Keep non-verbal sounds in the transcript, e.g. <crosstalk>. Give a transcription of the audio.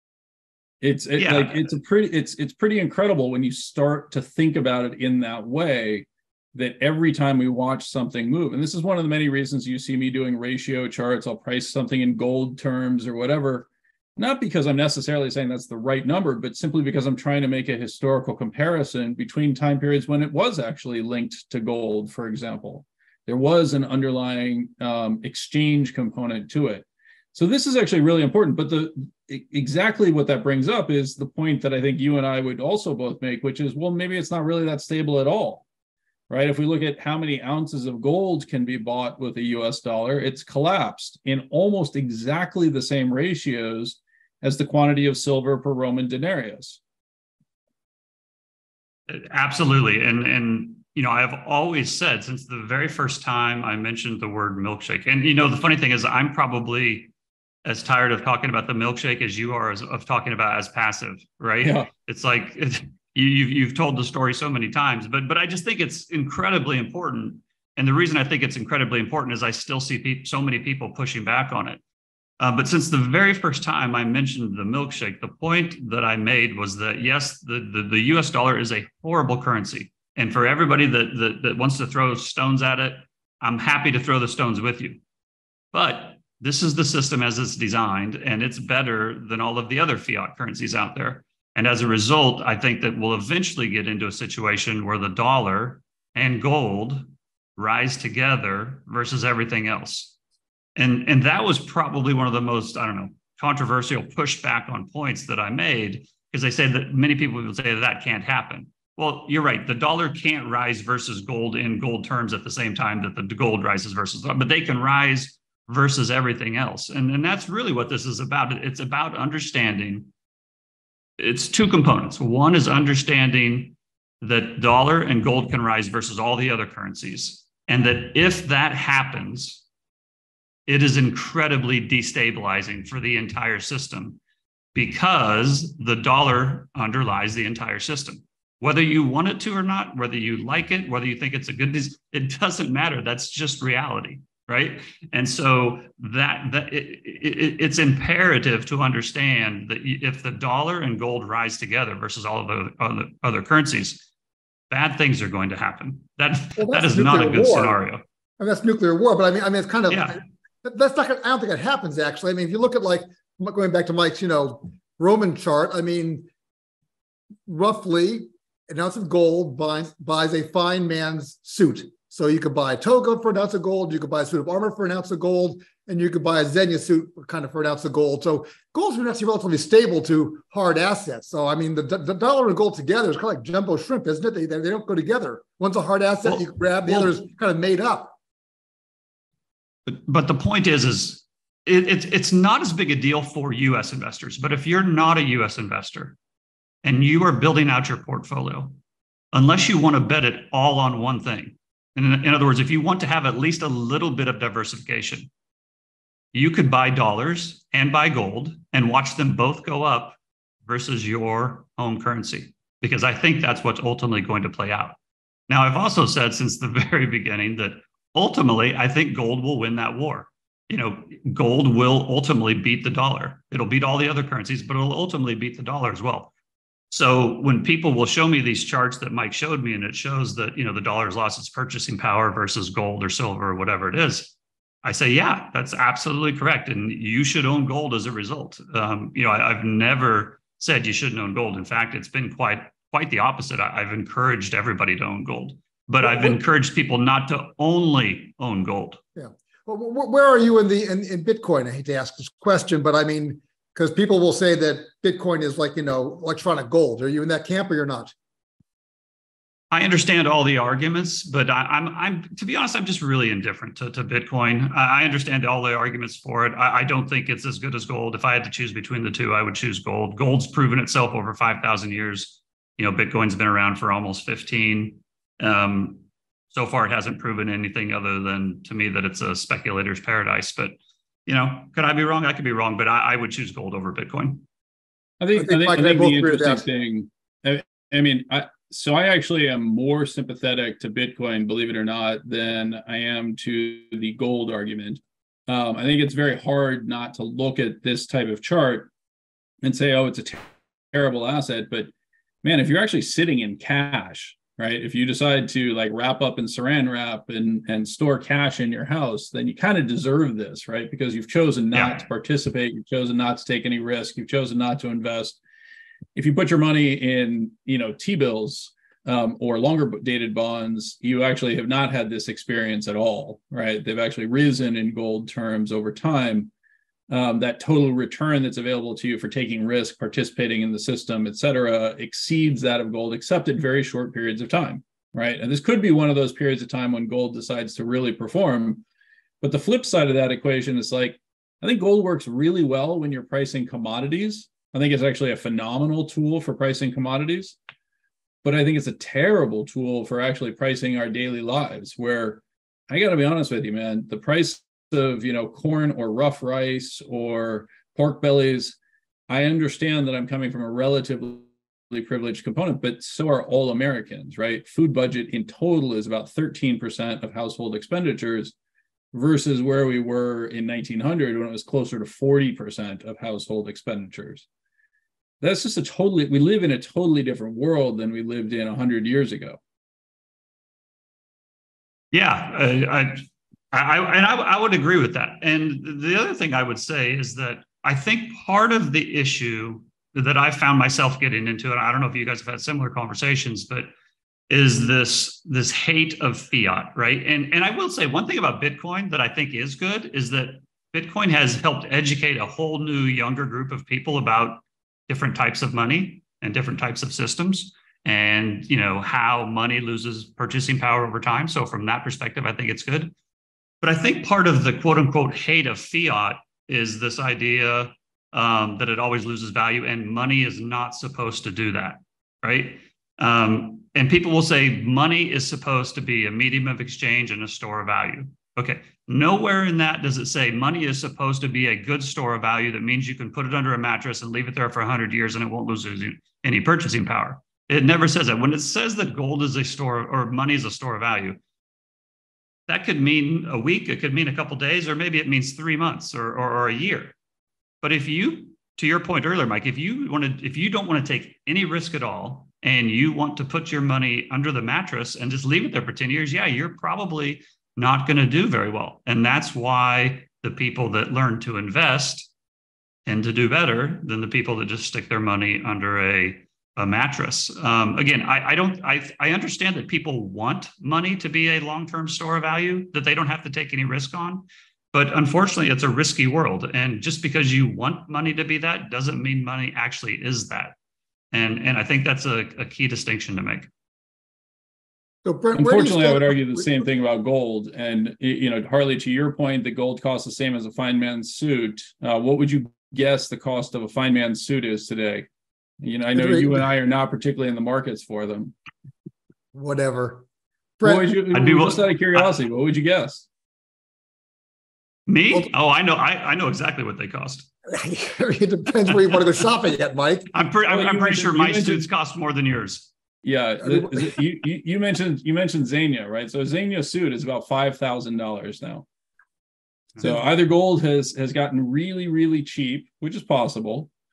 It's it, yeah. like it's a pretty it's it's pretty incredible when you start to think about it in that way that every time we watch something move and this is one of the many reasons you see me doing ratio charts I'll price something in gold terms or whatever not because I'm necessarily saying that's the right number but simply because I'm trying to make a historical comparison between time periods when it was actually linked to gold for example there was an underlying um, exchange component to it so this is actually really important. But the exactly what that brings up is the point that I think you and I would also both make, which is, well, maybe it's not really that stable at all. Right. If we look at how many ounces of gold can be bought with a US dollar, it's collapsed in almost exactly the same ratios as the quantity of silver per Roman denarius. Uh, absolutely. And and you know, I've always said since the very first time I mentioned the word milkshake, and you know, the funny thing is I'm probably as tired of talking about the milkshake as you are as, of talking about as passive, right? Yeah. It's like it's, <laughs> you, you've, you've told the story so many times, but but I just think it's incredibly important. And the reason I think it's incredibly important is I still see pe- so many people pushing back on it. Uh, but since the very first time I mentioned the milkshake, the point that I made was that yes, the, the, the US dollar is a horrible currency. And for everybody that, that, that wants to throw stones at it, I'm happy to throw the stones with you. But this is the system as it's designed, and it's better than all of the other fiat currencies out there. And as a result, I think that we'll eventually get into a situation where the dollar and gold rise together versus everything else. And, and that was probably one of the most, I don't know, controversial pushback on points that I made because they say that many people will say that, that can't happen. Well, you're right. The dollar can't rise versus gold in gold terms at the same time that the gold rises versus, but they can rise versus everything else. And, and that's really what this is about. It's about understanding. It's two components. One is understanding that dollar and gold can rise versus all the other currencies. And that if that happens, it is incredibly destabilizing for the entire system because the dollar underlies the entire system. Whether you want it to or not, whether you like it, whether you think it's a good, it doesn't matter. That's just reality right? And so that, that it, it, it's imperative to understand that if the dollar and gold rise together versus all of the other, other currencies bad things are going to happen. That well, that is not a good war. scenario. I mean, that's nuclear war but i mean i mean it's kind of yeah. that's not i don't think it happens actually. I mean if you look at like going back to mike's you know roman chart i mean roughly an ounce of gold buys, buys a fine man's suit so you could buy a toga for an ounce of gold, you could buy a suit of armor for an ounce of gold, and you could buy a Zegna suit for kind of for an ounce of gold. So gold's been actually relatively stable to hard assets. So I mean, the, the dollar and gold together is kind of like jumbo shrimp, isn't it? They, they, they don't go together. One's a hard asset well, you grab, the well, other is kind of made up. But, but the point is, is it, it, it's not as big a deal for U.S. investors. But if you're not a U.S. investor and you are building out your portfolio, unless you want to bet it all on one thing, in, in other words, if you want to have at least a little bit of diversification, you could buy dollars and buy gold and watch them both go up versus your home currency, because I think that's what's ultimately going to play out. Now, I've also said since the <laughs> very beginning that ultimately I think gold will win that war. You know, gold will ultimately beat the dollar. It'll beat all the other currencies, but it'll ultimately beat the dollar as well. So when people will show me these charts that Mike showed me, and it shows that you know the dollar's lost its purchasing power versus gold or silver or whatever it is, I say, yeah, that's absolutely correct, and you should own gold as a result. Um, you know, I, have never said you shouldn't own gold. In fact, it's been quite quite the opposite. I, have encouraged everybody to own gold, but I've encouraged people not to only own gold. Yeah. Well, where are you in the in, in Bitcoin? I hate to ask this question, but I mean, because people will say that Bitcoin is like you know electronic gold. Are you in that camp or you're not? I understand all the arguments, but I, am I'm, I'm to be honest, I'm just really indifferent to, to Bitcoin. I, understand all the arguments for it. I, I, don't think it's as good as gold. If I had to choose between the two, I would choose gold. Gold's proven itself over five thousand years. You know, Bitcoin's been around for almost fifteen. Um, so far, it hasn't proven anything other than to me that it's a speculator's paradise. But you know, could I be wrong? I could be wrong, but I, I would choose gold over Bitcoin. I think I think, I think, I think the interesting thing. I mean, I, so I actually am more sympathetic to Bitcoin, believe it or not, than I am to the gold argument. Um, I think it's very hard not to look at this type of chart and say, "Oh, it's a ter- terrible asset." But man, if you're actually sitting in cash, right? If you decide to like wrap up in Saran wrap and and store cash in your house, then you kind of deserve this, right? Because you've chosen not yeah. to participate, you've chosen not to take any risk, you've chosen not to invest if you put your money in you know t-bills um, or longer dated bonds you actually have not had this experience at all right they've actually risen in gold terms over time um, that total return that's available to you for taking risk participating in the system et cetera exceeds that of gold except at very short periods of time right? And this could be one of those periods of time when gold decides to really perform. But the flip side of that equation is like i think gold works really well when you're pricing commodities. I think it's actually a phenomenal tool for pricing commodities, but I think it's a terrible tool for actually pricing our daily lives. Where I got to be honest with you, man, the price of you know corn or rough rice or pork bellies, I understand that I'm coming from a relatively privileged component, but so are all Americans, right? Food budget in total is about 13% of household expenditures versus where we were in 1900 when it was closer to 40% of household expenditures that's just a totally we live in a totally different world than we lived in 100 years ago yeah I, I, I and I, I would agree with that. And the other thing i would say is that i think part of the issue that i found myself getting into and i don't know if you guys have had similar conversations but is this this hate of fiat right? And and i will say one thing about bitcoin that i think is good is that bitcoin has helped educate a whole new younger group of people about different types of money and different types of systems and you know how money loses purchasing power over time. So from that perspective i think it's good but i think part of the quote unquote hate of fiat is this idea um, that it always loses value and money is not supposed to do that right um, and people will say money is supposed to be a medium of exchange and a store of value okay Nowhere in that does it say money is supposed to be a good store of value that means you can put it under a mattress and leave it there for 100 years and it won't lose any purchasing power. It never says that. When it says that gold is a store or money is a store of value, that could mean a week, it could mean a couple days, or maybe it means three months or, or, or a year. But if you, to your point earlier, Mike, if you want to, if you don't want to take any risk at all and you want to put your money under the mattress and just leave it there for 10 years, yeah, you're probably not going to do very well. And that's why the people that learn to invest tend to do better than the people that just stick their money under a, a mattress. Um, again, I, I don't, I, I understand that people want money to be a long term store of value that they don't have to take any risk on. But unfortunately, it's a risky world. And just because you want money to be that doesn't mean money actually is that. And, and I think that's a, a key distinction to make. So Brent, unfortunately, I would argue the same thing about gold. And you know, Harley, to your point, the gold costs the same as a fine man's suit. Uh, what would you guess the cost of a fine man's suit is today? You know, I know you and I are not particularly in the markets for them. Whatever. Brent, what would you, I'd be, just out of curiosity, what would you guess? Me? Well, oh, I know. I, I know exactly what they cost. <laughs> it depends where you want to go shopping at, Mike. I'm, pre- I'm, I'm pretty sure my suits cost more than yours. Yeah, the, you, you mentioned you mentioned Zegna, right? So Zegna suit is about five thousand dollars now. So mm-hmm. either gold has has gotten really really cheap, which is possible,